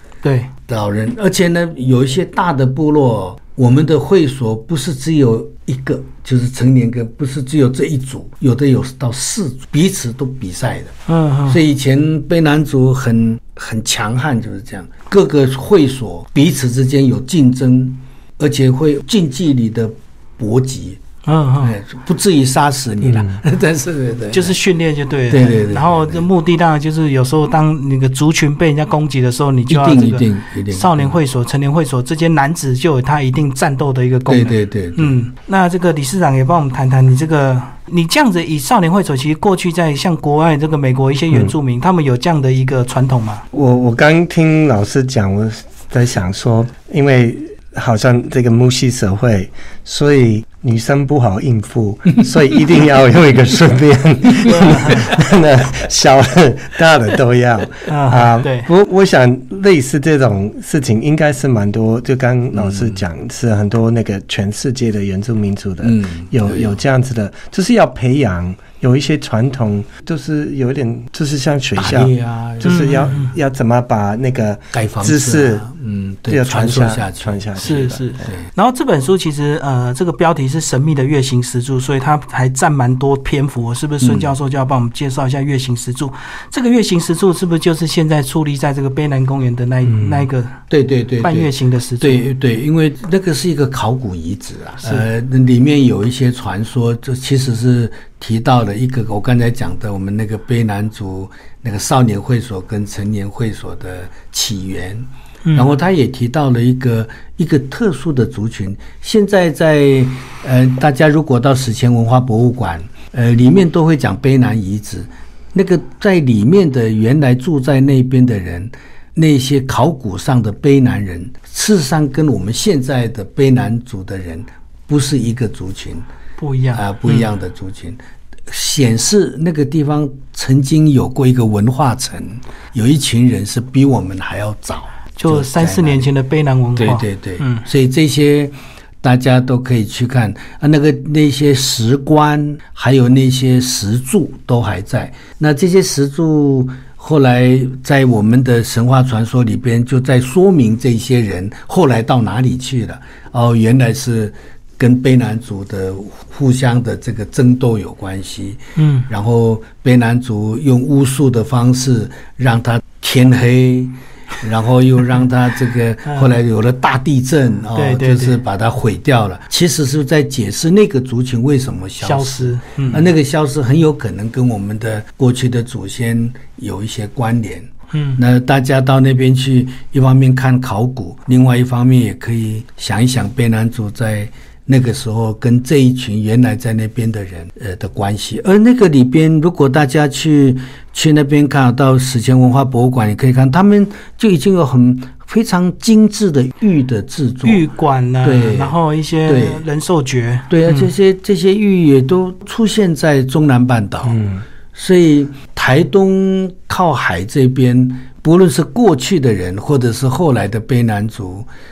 对，老人，而且呢，有一些大的部落哦，我们的会所不是只有一个，就是成年跟不是只有这一组，有的有到四组，彼此都比赛的。嗯嗯，所以以前卑南族很很强悍，就是这样，各个会所彼此之间有竞争，而且会近距离的搏击，嗯嗯，哎，不至于杀死你了， 但是对对，就是训练就对了。对对对然后这目的当然就是有时候当那个族群被人家攻击的时候，你一就要定这一个定一定少年会所、成年会所这些男子就有他一定战斗的一个功对能。对对，对嗯，那这个理事长也帮我们谈谈你这个，你这样子以少年会所，其实过去在像国外这个美国一些原住民，他们有这样的一个传统嘛？我我刚听老师讲，我在想说，因为好像这个母系社会，所以女生不好应付，所以一定要有一个顺便， 那小的大的都要啊。对，不，我想类似这种事情应该是蛮多，就刚老师讲、是很多那个全世界的原住民族的嗯，有对有这样子的，就是要培养有一些传统，就是有点就是像学打校。猎啊，就是要、嗯嗯嗯要怎么把那个盖房知子识啊，嗯，对，要传传授下下去，传下去是的，是。啊对。然后这本书其实呃，这个标题是《神秘的月形石柱》，所以它还占蛮多篇幅。哦是不是孙教授就要帮我们介绍一下月形石柱？这个月形石柱是不是就是现在矗立在这个卑南公园的那一、那一个对嗯对对，半对月形的石柱？对对，因为那个是一个考古遗址啊，呃，里面有一些传说，这其实是提到了一个我刚才讲的我们那个卑南族那个少年会所跟成年会所的起源，然后他也提到了一个一个特殊的族群，现在在呃，大家如果到史前文化博物馆，呃，里面都会讲卑南遗址，那个在里面的原来住在那边的人，那些考古上的卑南人，事实上跟我们现在的卑南族的人不是一个族群不一啊、样。不一样的族群。显示那个地方曾经有过一个文化城，有一群人是比我们还要早，就在三四那年前的卑南文化。对对对，嗯所以这些大家都可以去看啊，那个那些石棺，还有那些石柱都还在。那这些石柱后来在我们的神话传说里边，就在说明这些人后来到哪里去了。哦，原来是。跟卑南族的互相的这个争斗有关系，嗯，然后卑南族用巫术的方式让它天黑，然后又让它这 个后来有了大地震啊哦，对对对就是把它毁掉了。其实是在解释那个族群为什么消消失失。。嗯啊，那个消失很有可能跟我们的过去的祖先有一些关联。嗯，那大家到那边去，一方面看考古，另外一方面也可以想一想卑南族在那个时候跟这一群原来在那边的人呃的关系。而那个里边，如果大家去去那边看到史前文化博物馆，你可以看他们就已经有很非常精致的玉的制作，玉管呢、对啊然后一些对人兽诀，对啊，这些这些玉也都出现在中南半岛，嗯，所以台东靠海这边，不论是过去的人，或者是后来的卑南族，